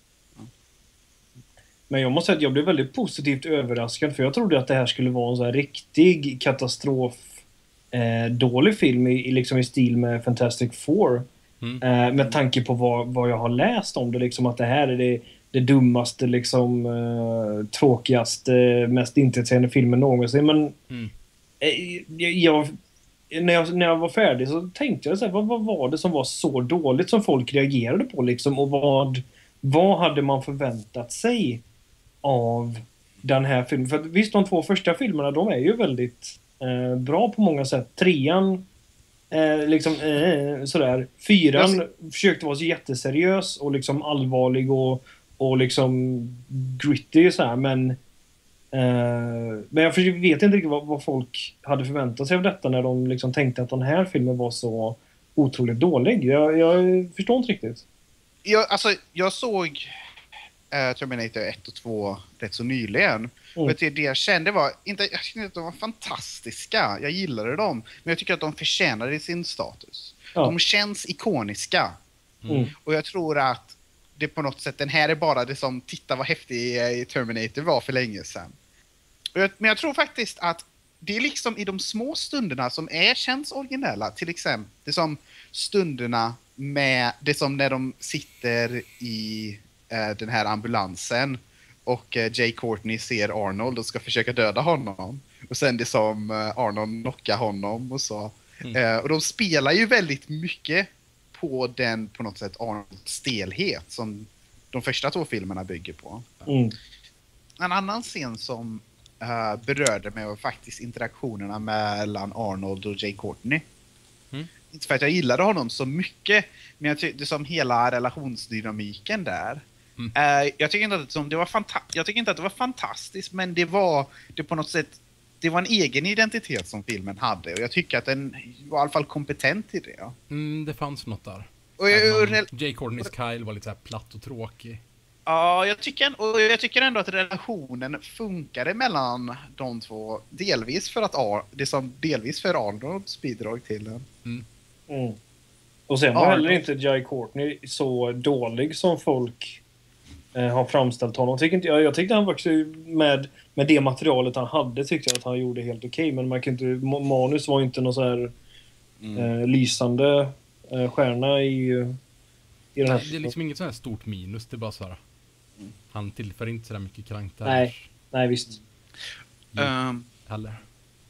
Men jag måste säga att jag blev väldigt positivt överraskad för jag trodde att det här skulle vara en så här riktig katastrof eh, dålig film i, liksom i stil med Fantastic Four. Mm. Eh, med tanke på vad, vad jag har läst om det, liksom att det här är det, det dummaste, liksom eh, tråkigaste, mest intetsägande filmen någonsin. Men Mm. eh, jag, när, jag, när jag var färdig så tänkte jag så här, vad, vad var det som var så dåligt som folk reagerade på liksom och vad, vad hade man förväntat sig av den här filmen? För visst, de två första filmerna de är ju väldigt eh, bra på många sätt. Trean Eh, liksom eh, sådär. Fyran Jag försökte vara så jätteseriös och liksom allvarlig och, och liksom gritty såhär men eh, Men jag vet inte riktigt vad, vad folk hade förväntat sig av detta när de liksom tänkte att den här filmen var så otroligt dålig. Jag, jag förstår inte riktigt. Jag, alltså, jag såg eh, Terminator 1 och 2 rätt så nyligen. Och vet du, det jag kände var, inte, jag kände att de var fantastiska, jag gillade dem, men jag tycker att de förtjänade sin status. Ja. De känns ikoniska. Mm. Och jag tror att det på något sätt, den här är bara det som, titta vad häftig Terminator var för länge sedan. Jag, men jag tror faktiskt att det är liksom i de små stunderna som är, känns originella. Till exempel, det som stunderna med, det som när de sitter i den här ambulansen och eh, Jay Courtney ser Arnold och ska försöka döda honom. Och sen det som eh, Arnold knockar honom och så. Mm. Eh, och de spelar ju väldigt mycket på den, på något sätt, Arnolds stelhet som de första två filmerna bygger på. Mm. En annan scen som eh, berörde mig var faktiskt interaktionerna mellan Arnold och Jay Courtney. Mm. Inte för att jag gillade honom så mycket, men jag tyckte som hela relationsdynamiken där. Mm. Eh, jag, tycker inte att det var jag tycker inte att det var fantastiskt, men det var det på något sätt det var en egen identitet som filmen hade och jag tycker att den var i alla fall kompetent i det. Mm, det fanns något där. Och jag, Jay Courtneys Kyle var lite så här platt och tråkig. Ja, jag tycker, och jag tycker ändå att relationen funkade mellan de två. Delvis för att Ar, det som delvis för Arnolds bidrag till den. Mm. Och sen var Ja, heller inte Jai Courtney så dålig som folk har framställt honom. Tycker inte, jag, jag tyckte han faktiskt med, med det materialet han hade tyckte jag att han gjorde helt okej. Men man kan inte, ma- manus var inte någon så här eh, lysande eh, stjärna i, i den här Det är liksom inget sånt här stort minus, det är bara så här. Han tillför inte så där mycket karaktär. Nej. Nej, visst. Ehm, Heller.